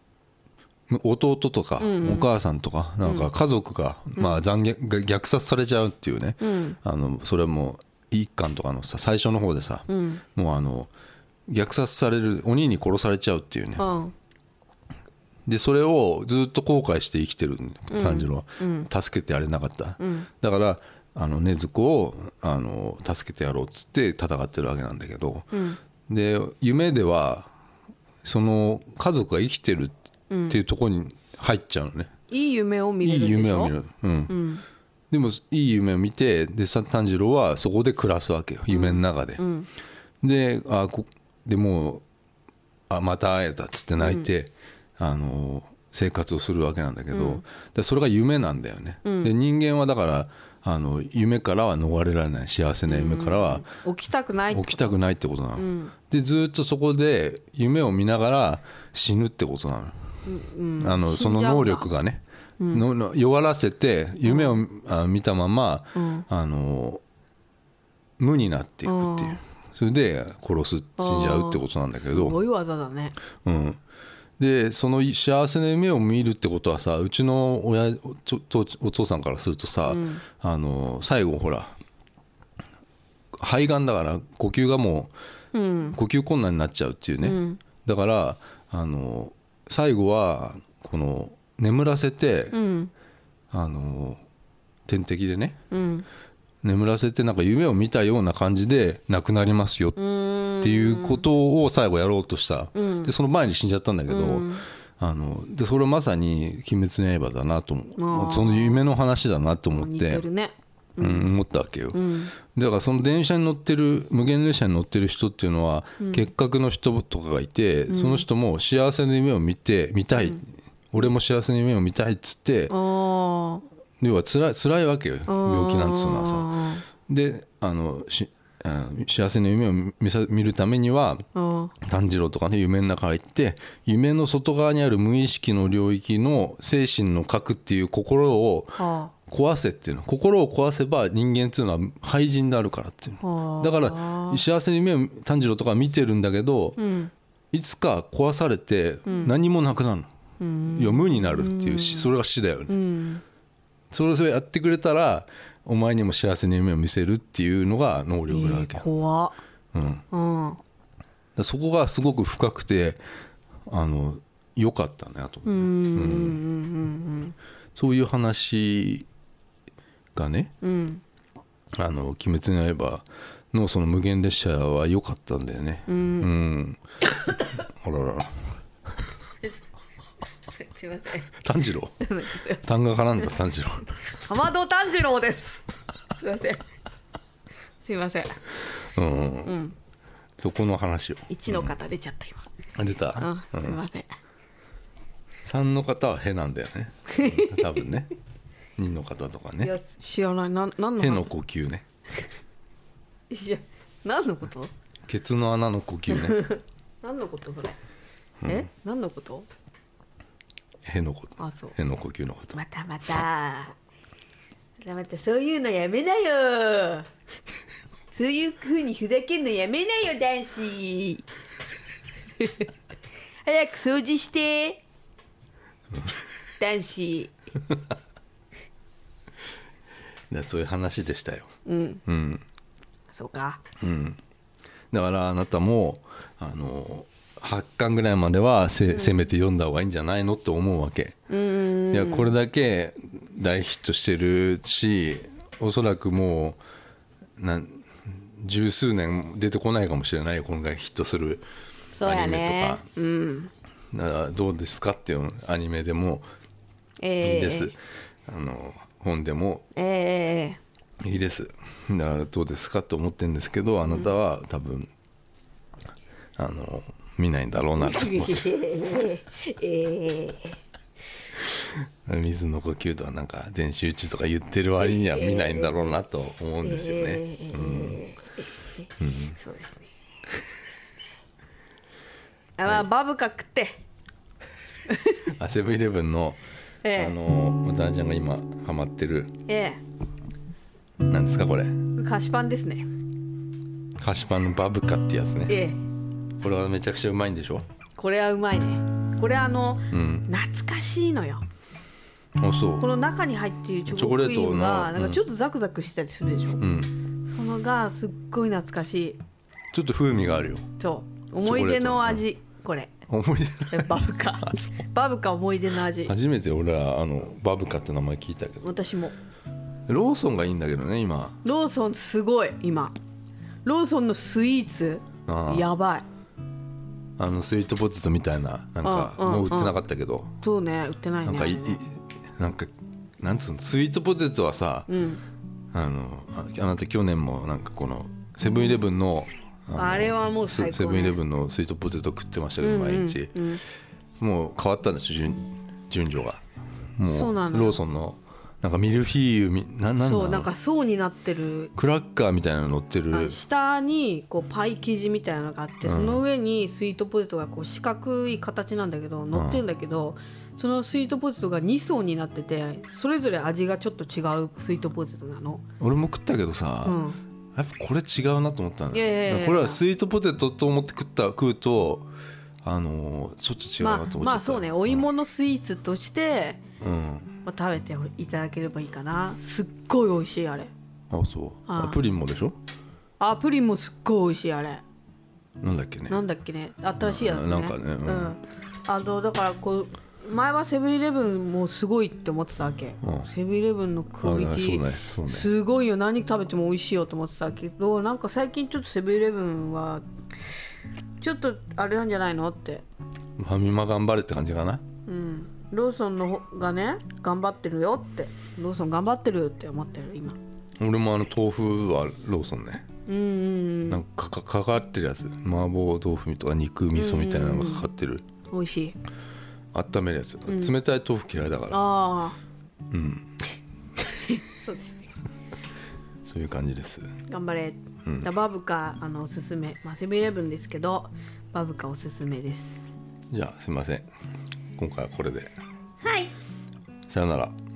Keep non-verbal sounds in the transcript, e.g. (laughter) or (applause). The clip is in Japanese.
ー弟とかお母さんとかなんか家族がまあ残虐虐殺されちゃうっていうね、あのそれはもう一巻とかのさ最初の方でさ、もうあの虐殺される鬼に殺されちゃうっていうねうんでそれをずっと後悔して生きてる炭治郎は、助けてやれなかった、だからあの禰豆子をあの助けてやろうっつって戦ってるわけなんだけど、で夢ではその家族が生きてるっていうところに入っちゃうのね、いい夢を見れるいでいしょ夢を見る、うんでもいい夢を見てでさ炭治郎はそこで暮らすわけよ夢の中で、であこでもうあまた会えたっつって泣いて、あの生活をするわけなんだけど、でそれが夢なんだよね、で人間はだからあの夢からは逃れられない幸せな夢からは起きたくないって起きたくないってことなの、でずっとそこで夢を見ながら死ぬってことなの,、あの死んじそゃうんのだ能力がね、のの弱らせて夢を、あ見たまま、あの無になっていくっていう、それで殺す死んじゃうってことなんだけすどごい技だねうん、でその幸せな夢を見るってことはさうちの親ちょとお父さんからするとさ、あの最後ほら肺がんだから呼吸がもう、呼吸困難になっちゃうっていうね、だからあの最後はこの眠らせて、うんあの点滴でねうん眠らせてなんか夢を見たような感じで亡くなりますよっうーんっていうことを最後やろうとした、でその前に死んじゃったんだけど、あのでそれまさに「鬼滅の刃」だなと思うその夢の話だなと思っ似ててるねうん、思ったわけよ、だからその電車に乗ってる無限列車に乗ってる人っていうのは、結核の人とかがいて、その人も幸せな夢を見て見たい、俺も幸せな夢を見たいっつってあ要は辛い辛いわけよ病気なんつうのはさあであのしあ幸せな夢を見さ見るためにはあ炭治郎とかね夢の中入って夢の外側にある無意識の領域の精神の核っていう心をあ壊せっていうの心を壊せば人間っていうのは廃人になるからっていうのだから幸せに夢を炭治郎とか見てるんだけど、いつか壊されて何もなくなるの、いや無になるっていうし、それが死だよね、それをそれやってくれたらお前にも幸せに夢を見せるっていうのが能力なわけ、怖っうんうんだそこがすごく深くてあの良かったねと思って、そういう話がね「あの鬼滅の刃」のその無限列車は良かったんだよねうん、あららすいません炭治郎炭が絡んだ炭治郎浜戸炭治郎ですすいませんすいませんうん、そこの話を一の方出ちゃった今あ出た、うん、すいません3の方は「へ」なんだよ (laughs) ねうん多分ね2の方とかいやね知らないなん「何のへ」の呼吸ねいや何のことケツの穴の呼吸 (laughs) ね何のことそれ、え何のことへのことあそうへの呼吸のことまたまたまたまたそういうのやめなよ (laughs) そういうふうにふざけんのやめなよ男子 (laughs) 早く掃 (laughs) 除して男子でそういう話でしたよそうかだからあなたもあの8巻ぐらいまではせ,、せめて読んだ方がいいんじゃないのって思うわけいやこれだけ大ヒットしてるしおそらくもうなん十数年出てこないかもしれないよ今回ヒットするそうアやニねメとか、だからどうですかっていうアニメでもいいえでえす、あの本でもええいいですだからどうですかと思ってるんですけどあなたは多分、あの見ないんだろうなと思って水の呼吸とはなんか全集中とか言ってる割には見ないんだろうなと思うんですよね、そうですねあ、まあ、バブカ食ってあセブンイレブンの、ええあのおたちゃんが今ハマってるえなんですかこれえ菓子パンですね菓子パンのバブカってやつねええこれはめちゃくちゃうまいんでしょこれはうまいねこれあの、ん懐かしいのよあそうこの中に入っているチチョョココレクーリトーのムがなんうかんちょっとザクザクしてたりするでしょ、うんそのがすっごい懐かしいちょっと風味があるよそう思い出の味これ思い出バブ (laughs) カバブカ思い出の味初めて俺はあのバブカって名前聞いたけど私もローソンがいいんだけどね今ローソンすごい今ローソンのスイーツああやばいあのスイートポテトみたいななんかうんうんもう売ってなかったけどそうね売ってないなねんかいいなんかなんつうのスイートポテトはさうん、あのああなた去年もなんかこのセブンイレブンののあれはもう最高ねセセブンイレブンのスイートポテト食ってましたけど毎日もう変わったんですよ順順序がもそううなのローソンのなんかミルフィーユみななんそうななのんか層になってるクラッカーみたいなの乗ってる下にこうパイ生地みたいなのがあって、その上にスイートポテトがこう四角い形なんだけど乗ってるんだけど、そのスイートポテトが2層になっててそれぞれ味がちょっと違うスイートポテトなの俺も食ったけどさ、んやっぱこれ違うなと思ったんだいやいやいやいやこれはスイートポテトと思って食った食うとあのーちょっと違まうなとあ思っちまゃあった、そうねお芋のスイーツとして、うんまあ、食べていただければいいかなすっごい美味しいあれあそうああプリンもでしょあプリンもすっごい美味しいあれなんだっけねなんだっけね新しいやつねななんかねううんんあのだからこう前はセブンイレブンもすごいって思ってたわけ、うんセブンイレブンのクオリテあそうねそうィねすごいよ何食べても美味しいよと思ってたけどなんか最近ちょっとセブンイレブンはちょっとあれなんじゃないのってファミマ頑張れって感じかなうん、ローソンの方がね頑張ってるよってローソン頑張ってるって思ってる今俺もあの豆腐はローソンねうんうんうんなんかかかかってるやつ麻婆豆腐とか肉味噌みたいなのがかかってる美味しい温めるやつ冷たい豆腐嫌いだからあ (laughs) うんそういう感じですあ頑張れ、だバブカあのおすすめまあセブンイレブンですけどバブカおすすめですじゃあすいません今回はこれではいさよなら